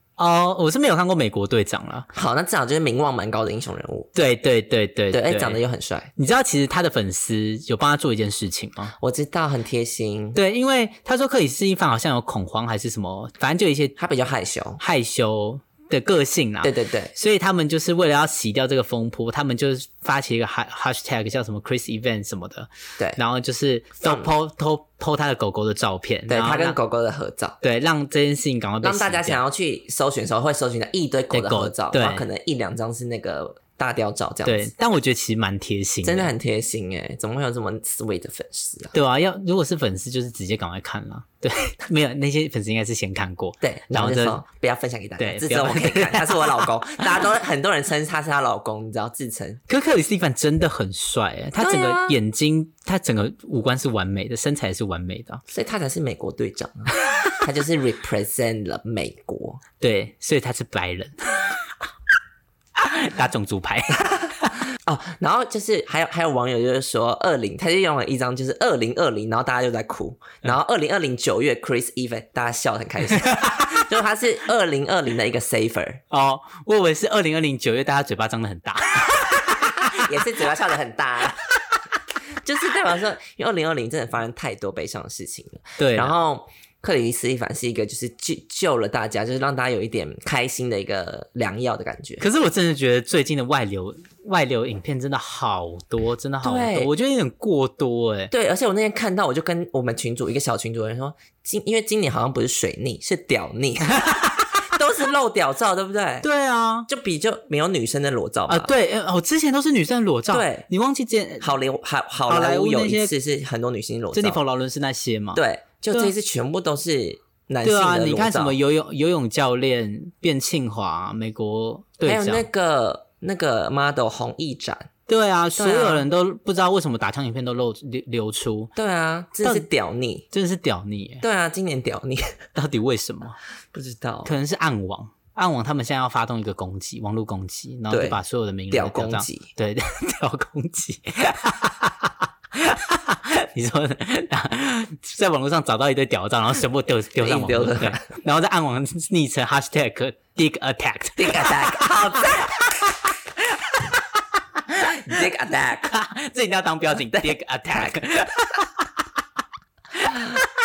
哦，我是没有看过美国队长了，好，那至少就是名望蛮高的英雄人物，对对对对对，而哎且长得又很帅，你知道其实他的粉丝有帮他做一件事情吗？我知道很贴心。对，因为他说克里斯蒂凡好像有恐慌还是什么，反正就有一些他比较害羞，害羞的个性啦。对对对，所以他们就是为了要洗掉这个风波，他们就是发起一个 ha- hashtag 叫什么 Chris Event 什么的，对然后就是都嗯 po 偷 po 他的狗狗的照片，对然后他跟让狗狗的合照。对让这件事情赶快被让大家洗掉想要去搜寻的时候，会搜寻到一堆狗的合照，对狗然后可能一两张是那个大雕照这样对子，，但我觉得其实蛮贴心，真的。很贴心哎、怎么会有这么 sweet 的粉丝啊？对啊，要如果是粉丝，就是直接赶快看啦。对， 没有那些粉丝应该是先看过，对，然然后后就就说不要分享给大对家，自不要称我可以看，他是我老公，大家都很多人称他是她老公，你知道自称。可克里斯蒂凡真的很帅哎，他整对个啊眼睛，他整个五官是完美的，身材也是完美的啊。所以他才是美国队长、啊，他就是 represent 了美国。对，所以他是白人， 打种族牌。 哦，然后就是还有还有网友就是说，二零他就用了一张就是二零二零，然后大家就在哭，然后二零二零九月 Chris Evans 大家笑得很开心， 就他是二零二零的一个 saver，哦，我以为是二零二零九月，大家嘴巴张得很大。 也是嘴巴笑得很大、啊 就是代表说，因为二零二零真的发生太多悲伤的事情了。对，啊然后克里斯蒂凡是一个就是救救了大家，就是让大家有一点开心的一个良药的感觉。可是我真的觉得最近的外流外流影片真的好多，真的好多，对我觉得有点过多哎。对，而且我那天看到，我就跟我们群主一个小群主的人说，今因为今年好像不是水逆，是屌逆， 都是露屌照，对不对？对啊，就比就没有女生的裸照嘛。啊对，呃我之前都是女生的裸照，对你忘记之前好莱坞好好好莱莱坞坞有那些一次是很多女星裸珍妮照，佛劳伦斯那些吗？对，就对啊这一次全部都是男性对的裸啊，照。你看什么游泳游泳教练卞庆华，美国队还有长，那个那个 model 红艺展，对啊，所有人都不知道为什么打枪影片都漏流流出，对啊，真的是屌逆。真的是屌欸你耶！对啊，今年屌逆，到底为什么？不知道可能是暗网，暗网他们现在要发动一个攻击，网络攻击，然后就对把所有的名人屌都攻到，击。对， 屌攻击。你说在网络上找到一堆屌照，然后全部 丢丢上网络，一定丢对上，然后在暗网昵称 hashtag dig attack， Dick attack，好赞 ！Dick attack，这一定要当 标准 dig attack，dig